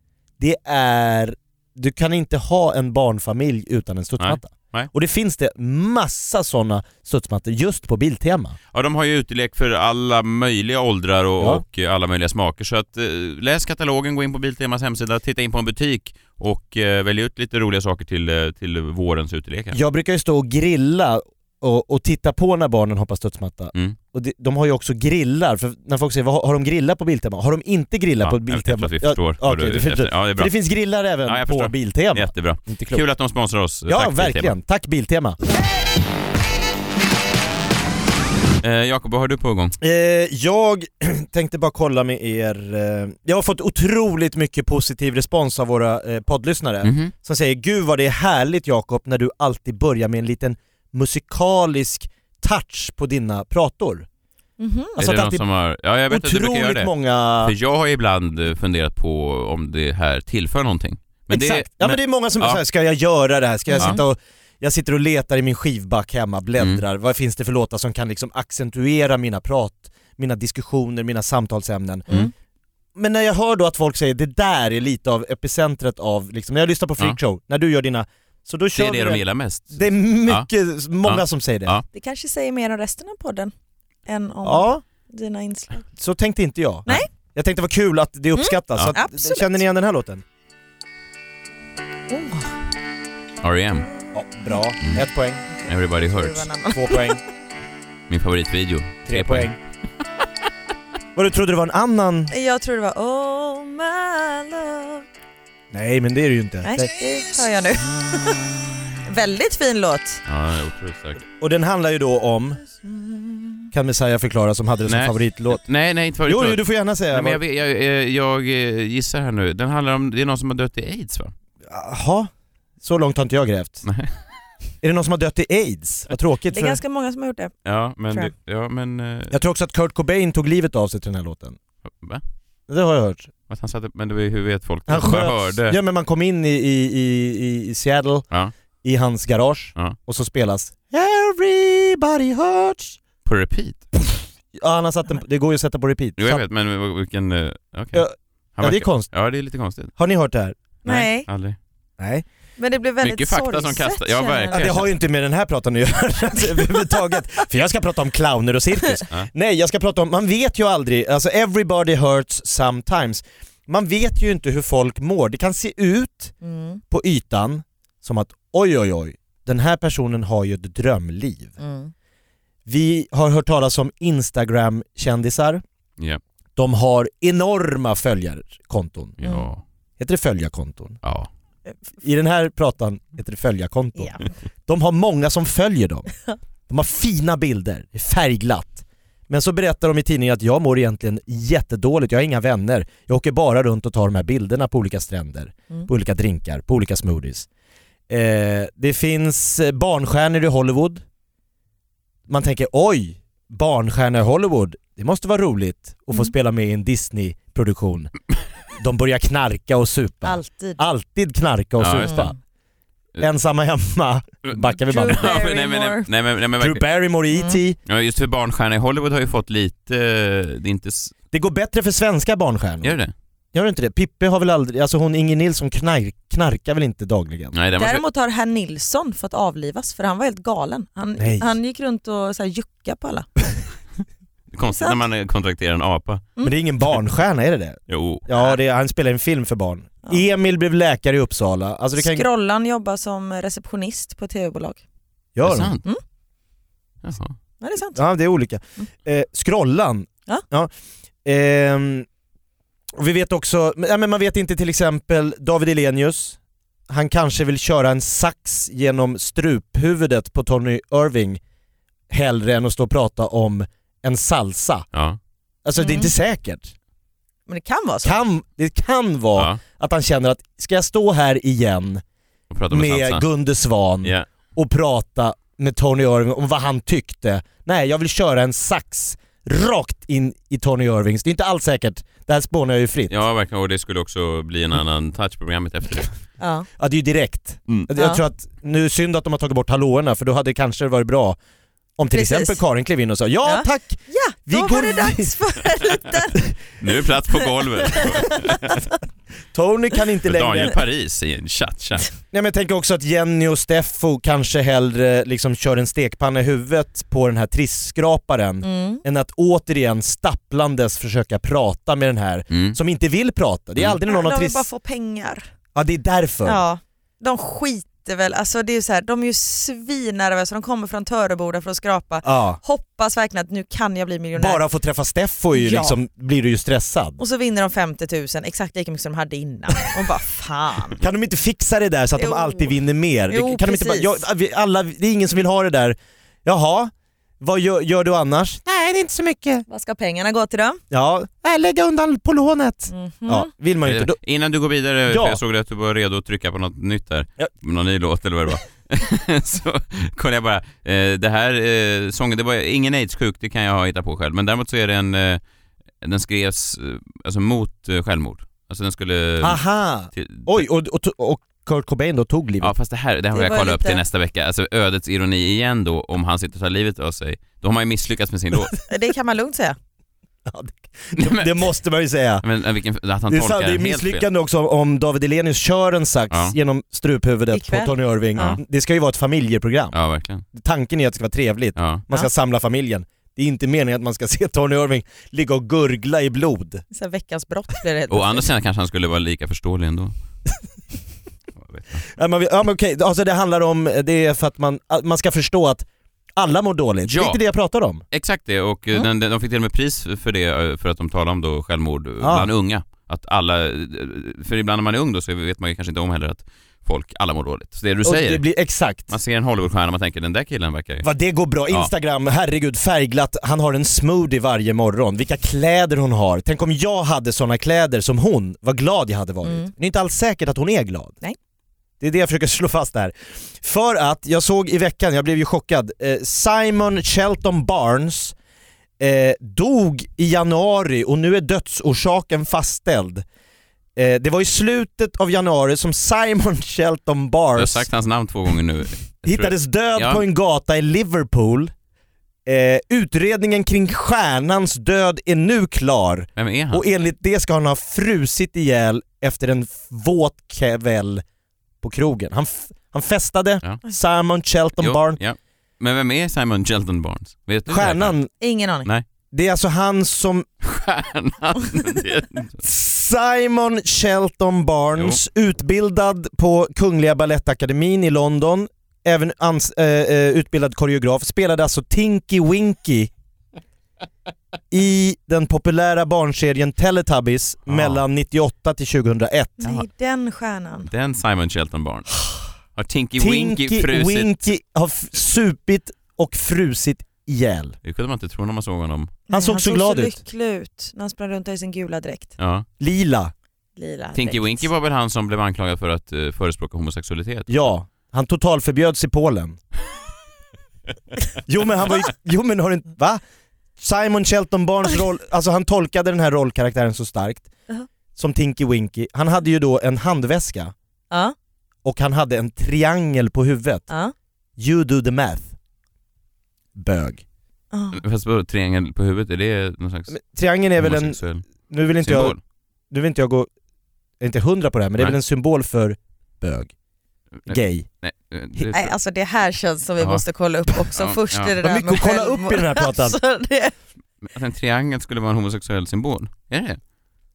Det är, du kan inte ha en barnfamilj utan en studsmatta. Nej. Och det finns det massa sådana studsmattor just på Biltema. ja, de har ju utelek för alla möjliga åldrar och, Ja. och eh, alla möjliga smaker. Så att, eh, läs katalogen, gå in på Biltemas hemsida, titta in på en butik och eh, välj ut lite roliga saker till, eh, till vårens utelekar. Jag brukar ju stå och grilla och, och titta på när barnen hoppar studsmatta. Mm. Och de, de har ju också grillar, för när folk säger "Vad har har de grillar på Biltema? Har de inte grillar Ja, på jag tror Biltema? att vi förstår ja, vad okej, du är det, ute finns, efter. Ja, det är bra. för det finns grillar även Ja, jag på förstår. Biltema. Jättebra. Inte klokt. Kul att de sponsrar oss. Ja, Tack till verkligen. Tack Biltema. Tema. Eh, Jakob, vad har du på gång? Eh, jag tänkte bara kolla med er, eh, jag har fått otroligt mycket positiv respons av våra eh, poddlyssnare Mhm. som säger “Gud vad det är härligt Jakob när du alltid börjar med en liten musikalisk touch på dina prator”. Mhm. Alltså att är det någon alltid som har... Ja, jag vet att du brukar göra otroligt det. många... För jag har ibland eh, funderat på om det här tillför någonting. det- Exakt. ja men det är många som Ja. säger “Ska jag göra det här? Ska jag Ja. sitta och...” Jag sitter och letar i min skivback hemma, bläddrar, Mm. vad finns det för låtar som kan liksom accentuera mina prat, mina diskussioner, mina samtalsämnen. Mm. Men när jag hör då att folk säger det där är lite av epicentret av, liksom, när jag lyssnar på Freakshow, när du gör dina, så då det kör är det vi de gillar mest. Det är mycket, många Ja. som säger det. Ja. Ja. Det kanske säger mer om resten av podden än om dina inslag. så tänkte inte jag. Nej. Mm. Jag tänkte vad kul att det uppskattas. Ja. Så att, Absolut. känner ni igen den här låten? R.E.M. Ja, bra. Ett poäng, E Everybody Det var Hurts. en annan. två poäng, Min favoritvideo. tre poäng. Vad du trodde det var en annan? Jag tror det var Oh my love. Nej men det är det ju inte. Nej, det tar jag nu. Väldigt fin låt. Ja, det är otroligt starkt. Och den handlar ju då om, kan Messiah förklara som hade det som Nej. favoritlåt. Nej, nej, inte Jo, favoritvideo. jo, du får gärna säga. Nej, men jag, vet- jag, eh, jag, eh, gissar här nu. Den handlar om, det är någon som har dött i aids va? Jaha, så långt har inte jag grävt. Nej. Mm. Är det någon som har dött i AIDS? Vad tråkigt. Det är För... ganska många som har gjort det. Ja, men... Tror Det, jag. ja, men... eh, Jag tror också att Kurt Cobain tog livet av sig till den här låten. Va? Det har jag hört. Att han satte, men det var ju, hur vet folk? Han Jag sköts. hörde. Ja men man kom in i, i, i, i- i Seattle, Ja. i hans garage, Ja. och så spelas Everybody hurts. På repeat? Ja, han har satt den, det går ju att sätta på repeat. Jo, jag Så- vet, men v- vilken... eh, Okej. Ja, Ja, Han det är verkar- konstigt. Ja, det är lite konstigt. Har ni hört det här? Nej. Aldrig. Nej. Men det blev väldigt Mycket fakta som sorgset. kastas- ja, känner jag. verkligen. Ja, det har ju inte med den här pratan att göra överhuvudtaget. För jag ska prata om clowner och cirkus. Ja. Nej, jag ska prata om, man vet ju aldrig, alltså everybody hurts sometimes. Man vet ju inte hur folk mår. Det kan se ut Mm, på ytan som att oj oj oj, den här personen har ju ett drömliv. mm. Vi har hört talas om Instagram-kändisar. Ja. De har enorma följarkonton. Mm. Ja. Heter det följarkonton? Ja. I den här pratan heter det följarkonton. Ja. De har många som följer dem. De har fina bilder, det är färgglatt. Men så berättar de i tidningen att jag mår egentligen jättedåligt, jag har inga vänner. Jag åker bara runt och tar de här bilderna på olika stränder, Mm. på olika drinkar, på olika smoothies. Eh, det finns eh, barnstjärnor i Hollywood. Man tänker oj, barnstjärna i Hollywood, det måste vara roligt att få spela med i en Disney-produktion. De börjar knarka och supa. Alltid. Alltid knarka och Ja, just supa. Ensamma hemma, backar vi bandet. Ja, men, nej, men, nej, nej, men, nej, men Drew verkligen. Barrymore i E E.T. Ja, just för barnstjärna i Hollywood har ju fått lite... eh, Det är inte... s- Det går bättre för svenska barnstjärnor. Gör det Gör det inte det? Pippe har väl aldrig, alltså hon Inger Nilsson knark, knarkar väl inte dagligen? Nej, det måste... Däremot har herr Nilsson fått avlivas för han var helt galen. Han, Nej. han gick runt och så här juckade på alla. Konstigt när man eh, kontrakterar en apa. Men det är ingen barnstjärna, är det det? Jo. Ja, det är, han spelar en film för barn. Ja. Emil blev läkare i Uppsala. Alltså det kan ju... Skrollan jobbar som receptionist på ett tv-bolag. Är Gör det hon? sant? Mm. Jaha. Ja, det är sant. Ja, det är olika. Eh, scrollan. Mm. Ja. Ehm, och vi vet också, men, ja, men man vet inte till exempel David Elenius. Han kanske vill köra en sax genom struphuvudet på Tony Irving hellre än att stå och prata om en salsa. Ja. Alltså det är Mm. inte säkert. Men det kan vara så. Kan, det kan vara ja. att han känner att ska jag stå här igen Och prata om en med salsa. Gunde Svan Ja. och prata med Tony Irving om vad han tyckte. Nej, jag vill köra en sax rakt in i Tony Irvings. Det är inte alls säkert. Det här spånar jag ju fritt. Ja, Ja, verkligen. Och det skulle också bli Mm. en annan touch på programmet efter det. Ja. det är ju direkt. Mm. Jag Ja. tror att, nu är synd att de har tagit bort hallåorna för då hade det kanske varit bra om till Precis. exempel Karin klev in och sa ja, Ja. tack, ja, Vi då går var det vid- dags för en liten... Nu är plats på golvet. Tony kan inte För längre. Daniel Paris i en cha-cha. Nej men jag tänker också att Jenny och Steffo kanske hellre liksom kör en stekpanna i huvudet på den här trisskraparen Mm. än att återigen stapplandes försöka prata med den här Mm. som inte vill prata. Det är Mm. aldrig någon av de vill triss... bara få pengar. Ja det är därför. Ja. De skiter sitter väl, alltså det är ju så här, de är ju svinnervösa, de kommer från Töreboda för att skrapa. Ja. Hoppas verkligen att nu kan jag bli miljonär. Bara att få träffa Steffo är ju Ja. liksom, blir du ju stressad. Och så vinner de 50 000, exakt lika mycket som de hade innan. Och bara fan. Kan de inte fixa det där så att Jo. de alltid vinner mer? Jo, kan de inte bara, precis. jag, vi- alla, det är ingen som vill ha det där. Jaha, vad gör, gör du annars? Nej, det är inte så mycket. Vad ska pengarna gå till då? Ja, jag lägger undan på lånet. Mhm. Ja, vill man ju inte. Då, Innan du går vidare, Ja. för jag såg att du var redo att trycka på något nytt där, Ja. någon ny låt eller vad det var. så kollade jag bara, eh, det här eh, sången, det var ingen aidssjuk, det kan jag ha hittat på själv, men däremot så är det en, eh, den skrevs eh, alltså mot eh, självmord. Alltså den skulle... aha! till- Oj, och, och, och Kurt Cobain då tog livet. Ja fast det här, det här Det har jag var kollat upp lite- till nästa vecka, alltså ödets ironi igen då, om han sitter och tar livet av sig, då har man ju misslyckats med sin låt. Det kan man lugnt säga. Ja, det, det måste man ju säga. Men eh, vilken, att han Det är, tolkar sant, det är den helt fel. misslyckande också om David Elenius kör en sax Ja. genom struphuvudet Ikväll. på Tony Irving. Ja. Det ska ju vara ett familjeprogram. Ja verkligen. Tanken är att det ska vara trevligt. Ja. Man ska Ja. samla familjen. Det är inte meningen att man ska se Tony Irving ligga och gurgla i blod. Så här, veckans brott blir det helt Å andra sidan kanske han skulle vara lika förståelig ändå. Jag vet inte. Ja, men, ja, men okej, alltså det handlar om, det är för att man, att man ska förstå att alla mår dåligt. Ja. Det är inte det jag pratar om. Exakt det, och eh, den, den, de fick till och med pris för det, eh, för att de talade om då självmord eh, Ja. bland unga. Att alla, eh, för ibland när man är ung då så vet man ju kanske inte om heller att folk, alla mår dåligt. Så det du Och det säger, blir exakt. man ser en Hollywoodstjärna och man tänker den där killen verkar ju... Vad det går bra. Ja. Instagram, herregud färgglatt. Han har en smoothie varje morgon. Vilka kläder hon har. Tänk om jag hade såna kläder som hon. Vad glad jag hade varit. Mm. Det är inte alls säkert att hon är glad. Nej. Det är det jag försöker slå fast där. För att jag såg i veckan, jag blev ju chockad, eh, Simon Shelton Barnes eh, dog i januari och nu är dödsorsaken fastställd. Eh, det var i slutet av januari som Simon Shelton Jag har Barnes sagt hans namn två gånger nu. Jag tror- hittades död Ja. på en gata i Liverpool. Eh, utredningen kring stjärnans död är nu klar Vem är han? och enligt det ska han ha frusit ihjäl efter en f- våt kväll på krogen. Han, f- han festade, Ja. Simon Shelton Jo, Barnes. Ja. Men vem är Simon Shelton Barnes? Vet du det? Stjärnan, Ingen aning. Nej. det är alltså han som Stjärnan! Det- Simon Shelton Barnes, utbildad på Kungliga Balettakademin i London, även ans- eh, eh, utbildad koreograf, spelade alltså Tinky Winky i den populära barnserien Teletubbies Ah. mellan 98 till 2001. Nej, den stjärnan. Den Simon Shelton Barnes. Har Tinky, Winky Tinky frusit? Winky har f- supit och frusit ihjäl. Det kunde man inte tro när man såg honom. Nej, såg så glad ut. lycklig ut när han sprang runt där i sin gula dräkt. Ja. Lila, Lila Tinky dräkt. Winky var väl han som blev anklagad för att eh, förespråka homosexualitet? ja. Han totalförbjöds i Polen. Jo men han var ju, jo men har du inte, va? Simon Shelton Barnes roll, alltså han tolkade den här rollkaraktären så starkt Jaha. som Tinky Winky. Han hade ju då en handväska Ja, och han hade en triangel på huvudet. ja. You do the math. Bög. ja. Fast vadå, triangel på huvudet, är det någon slags Men Triangeln är väl en, homosexuell nu vill inte jag, symbol? nu vill inte jag gå, jag är inte hundra på det här men det är Nej. väl en symbol för bög, gay. Nej, eh, det, Nej, alltså det här känns som vi Ja. måste kolla upp också. Ja, Först ja. är det Vad där mycket med att kolla självmord. upp i den här pratan. Alltså, det... att en triangel skulle vara en homosexuell symbol? Är det det?